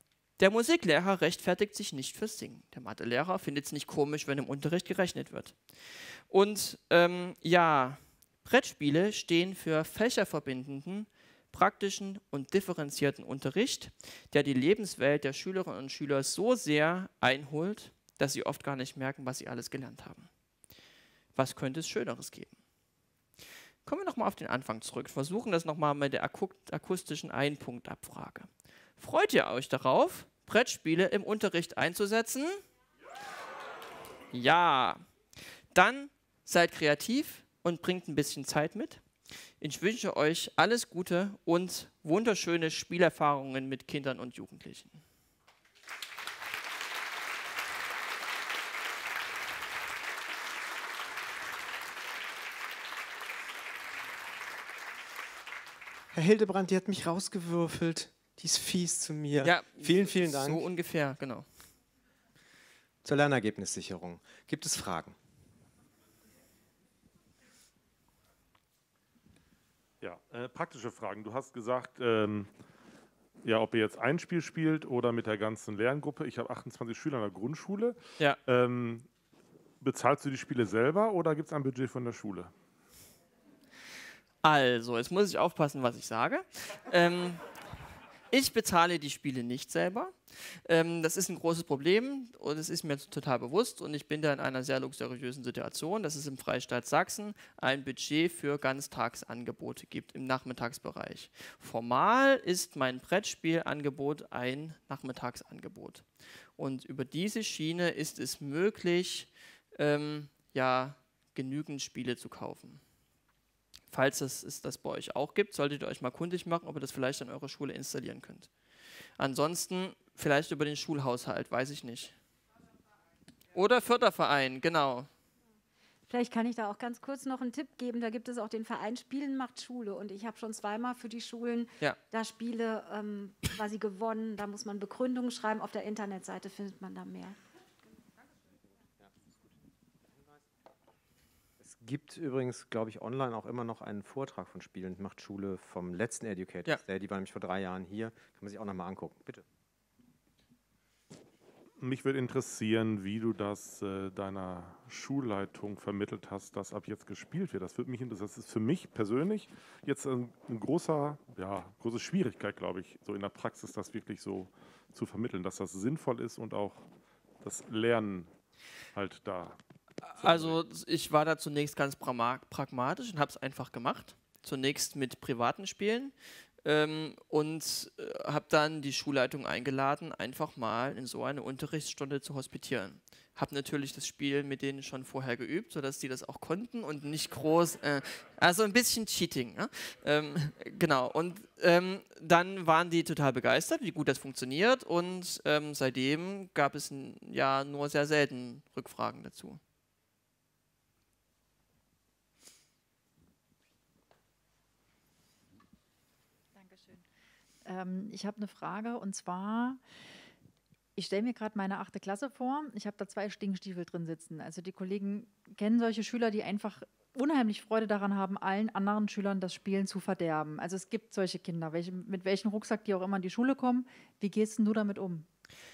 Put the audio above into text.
Der Musiklehrer rechtfertigt sich nicht fürs Singen. Der Mathelehrer findet es nicht komisch, wenn im Unterricht gerechnet wird. Und ähm, ja, Brettspiele stehen für fächerverbindenden, praktischen und differenzierten Unterricht, der die Lebenswelt der Schülerinnen und Schüler so sehr einholt, dass sie oft gar nicht merken, was sie alles gelernt haben. Was könnte es Schöneres geben? Kommen wir nochmal auf den Anfang zurück. Versuchen das nochmal mit der akustischen Einpunktabfrage. Freut ihr euch darauf, Brettspiele im Unterricht einzusetzen? Ja. ja. Dann seid kreativ, und bringt ein bisschen Zeit mit. Ich wünsche euch alles Gute und wunderschöne Spielerfahrungen mit Kindern und Jugendlichen. Herr Hildebrand, die hat mich rausgewürfelt. Die ist fies zu mir. Ja, vielen, vielen Dank. So ungefähr, genau. Zur Lernergebnissicherung. Gibt es Fragen? Ja, äh, praktische Fragen. Du hast gesagt, ähm, ja, ob ihr jetzt ein Spiel spielt oder mit der ganzen Lerngruppe. Ich habe 28 Schüler in der Grundschule. Ja. Ähm, bezahlst du die Spiele selber oder gibt es ein Budget von der Schule? Also, jetzt muss ich aufpassen, was ich sage. ähm, ich bezahle die Spiele nicht selber. Ähm, das ist ein großes Problem und es ist mir total bewusst und ich bin da in einer sehr luxuriösen Situation, dass es im Freistaat Sachsen ein Budget für Ganztagsangebote gibt im Nachmittagsbereich. Formal ist mein Brettspielangebot ein Nachmittagsangebot. Und über diese Schiene ist es möglich, ähm, ja, genügend Spiele zu kaufen. Falls es, es das bei euch auch gibt, solltet ihr euch mal kundig machen, ob ihr das vielleicht an eurer Schule installieren könnt. Ansonsten vielleicht über den Schulhaushalt, weiß ich nicht. Oder Förderverein, genau. Vielleicht kann ich da auch ganz kurz noch einen Tipp geben. Da gibt es auch den Verein Spielen macht Schule. Und ich habe schon zweimal für die Schulen ja. da Spiele ähm, quasi gewonnen. Da muss man Begründungen schreiben. Auf der Internetseite findet man da mehr. Gibt übrigens, glaube ich, online auch immer noch einen Vortrag von Spielen macht Schule vom letzten Educator ja. Day. Die war nämlich vor drei Jahren hier. Kann man sich auch nochmal angucken. Bitte. Mich würde interessieren, wie du das äh, deiner Schulleitung vermittelt hast, dass ab jetzt gespielt wird. Das würde mich interessieren. Das ist für mich persönlich jetzt ein, ein großer, ja, große Schwierigkeit, glaube ich, so in der Praxis das wirklich so zu vermitteln, dass das sinnvoll ist und auch das Lernen halt da also ich war da zunächst ganz pragmatisch und habe es einfach gemacht. Zunächst mit privaten Spielen ähm, und äh, habe dann die Schulleitung eingeladen, einfach mal in so eine Unterrichtsstunde zu hospitieren. Habe natürlich das Spiel mit denen schon vorher geübt, sodass die das auch konnten und nicht groß, äh, also ein bisschen Cheating. Ja? Ähm, genau, und ähm, dann waren die total begeistert, wie gut das funktioniert und ähm, seitdem gab es ja nur sehr selten Rückfragen dazu. Ähm, ich habe eine Frage und zwar, ich stelle mir gerade meine achte Klasse vor. Ich habe da zwei Stinkstiefel drin sitzen. Also die Kollegen kennen solche Schüler, die einfach unheimlich Freude daran haben, allen anderen Schülern das Spielen zu verderben. Also es gibt solche Kinder, welche, mit welchem Rucksack die auch immer in die Schule kommen. Wie gehst du damit um?